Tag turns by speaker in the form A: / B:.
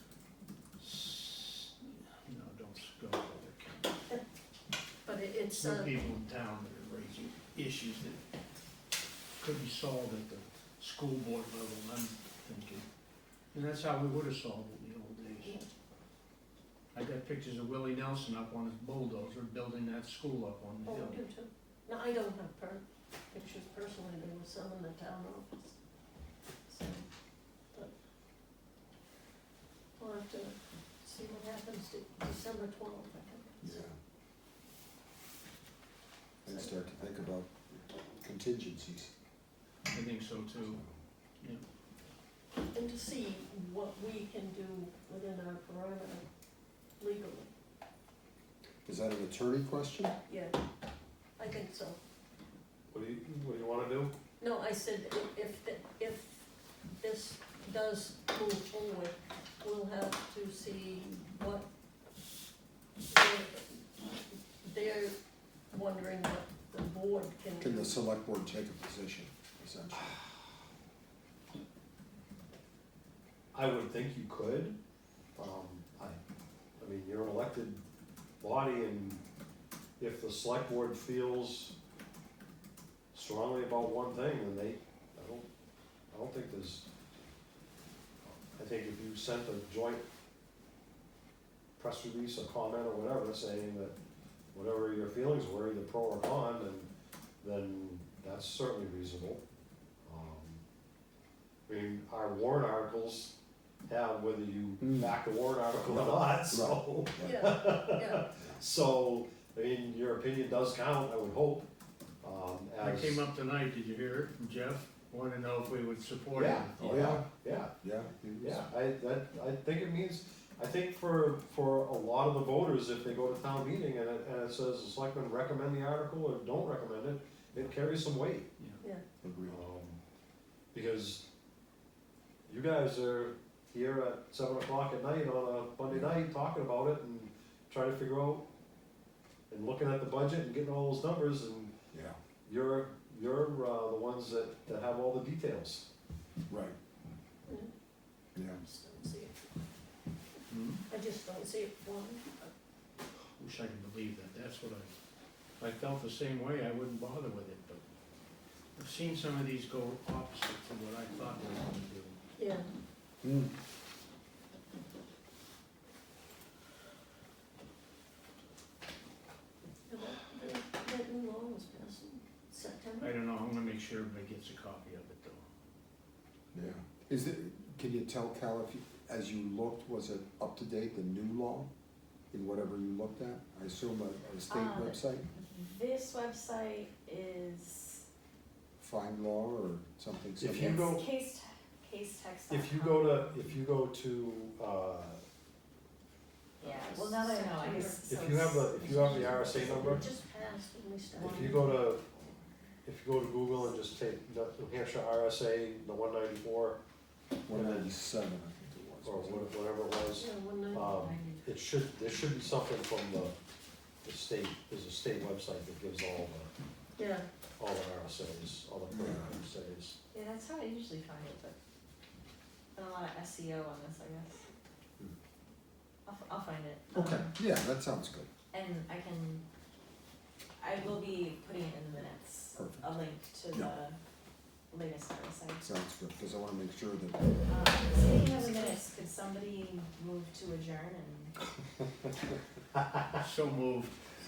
A: s- no, don't s- go there.
B: But it, it's,
A: Some
B: uh,
A: people in town that are raising issues that could be solved at the school board level, I'm thinking. And that's how we would have solved it in the old days. I got pictures of Willie Nelson up on his bulldozer building that school up on the
B: oh,
A: hill.
B: I do too. No, I don't have per, pictures personally, there were some in the town office, so, but. We'll have to see what happens to December twelfth, I think.
C: Yeah. And start to think about contingencies.
A: I think so too.
B: And to see what we can do within our perimeter legally,
C: Is that an attorney question?
B: yeah, I think so.
D: What do you, what do you wanna do?
B: No, I said i- if, th- if this does move forward, we'll have to see what they're- they're wondering what the board can
C: Can the
B: do.
C: select board take a position, essentially?
D: I would think you could, um, I, I mean, you're an elected body and if the select board feels strongly about one thing, then they, I don't, I don't think there's, I think if you sent a joint press release, a comment or whatever, saying that whatever your feelings were, either pro or con, then, then that's certainly reasonable. Um, I mean, our warrant articles have whether you
C: Hmm.
D: back the warrant article or not, so.
B: Yeah, yeah,
D: So, I mean, your opinion does count, I would hope, um,
A: I
D: as.
A: came up tonight, did you hear it, from Jeff? Wanted to know if we would support it.
D: Yeah, oh yeah, yeah,
C: Yeah? you-
D: yeah, I, that, I think it means, I think for, for a lot of the voters, if they go to town meeting and it, and it says the selectmen recommend the article or don't recommend it, it carries some weight.
B: yeah,
C: Agreed.
D: Um, Because you guys are here at seven o'clock at night on a Monday night talking about it and trying to figure out and looking at the budget and getting all those numbers and
C: Yeah,
D: you're, you're, uh, the ones that, that have all the details.
C: right,
B: yeah.
C: yeah.
B: I just don't see it.
A: Hmm?
B: I just don't see it, one,
A: Wish I could believe that, that's what I, if I felt the same way, I wouldn't bother with it, but I've seen some of these go opposite to what I thought they were gonna do.
B: yeah,
C: Hmm.
B: and that, that- that new law was passed in September.
A: I don't know, I'm gonna make sure everybody gets a copy of it though.
C: Yeah. Is it, can you tell Cal if, you- as you looked, was it up to date, the new law? In whatever you looked at? I assume a, a state
E: Uh,
B: Um,
C: website,
E: This website is
C: find law or something
D: If you
C: similar?
D: go-
E: it's case, case text.
D: If you go to, if you go to, uh,
E: Yeah, well, now that I know, I guess. so
D: if you have
E: it's-
D: the, if you have the RSA number,
B: It just passed when we started.
D: if you go to, if you go to Google and just take the New Hampshire RSA, the one ninety-four,
C: One ninety-seven, I think it was.
D: or
C: wasn't it?
D: what- whatever it was,
B: Yeah, one night.
D: Um, it should, there should be something from the, the state, there's a state website that gives all the,
B: yeah,
D: all the RSAs, all the current RSAs.
E: Yeah, that's how I usually find it, but been a lot of SEO on this, I guess.
C: Hmm.
E: I'll, f- I'll find it.
C: Okay,
E: um,
C: yeah, that sounds good,
E: And I can, I will be putting it in the minutes,
C: Perfect.
E: a link to the
C: Yeah.
E: latest website.
C: sounds good, because I wanna make sure that
E: Um, speaking of the minutes, could somebody move to adjourn and
A: So moved.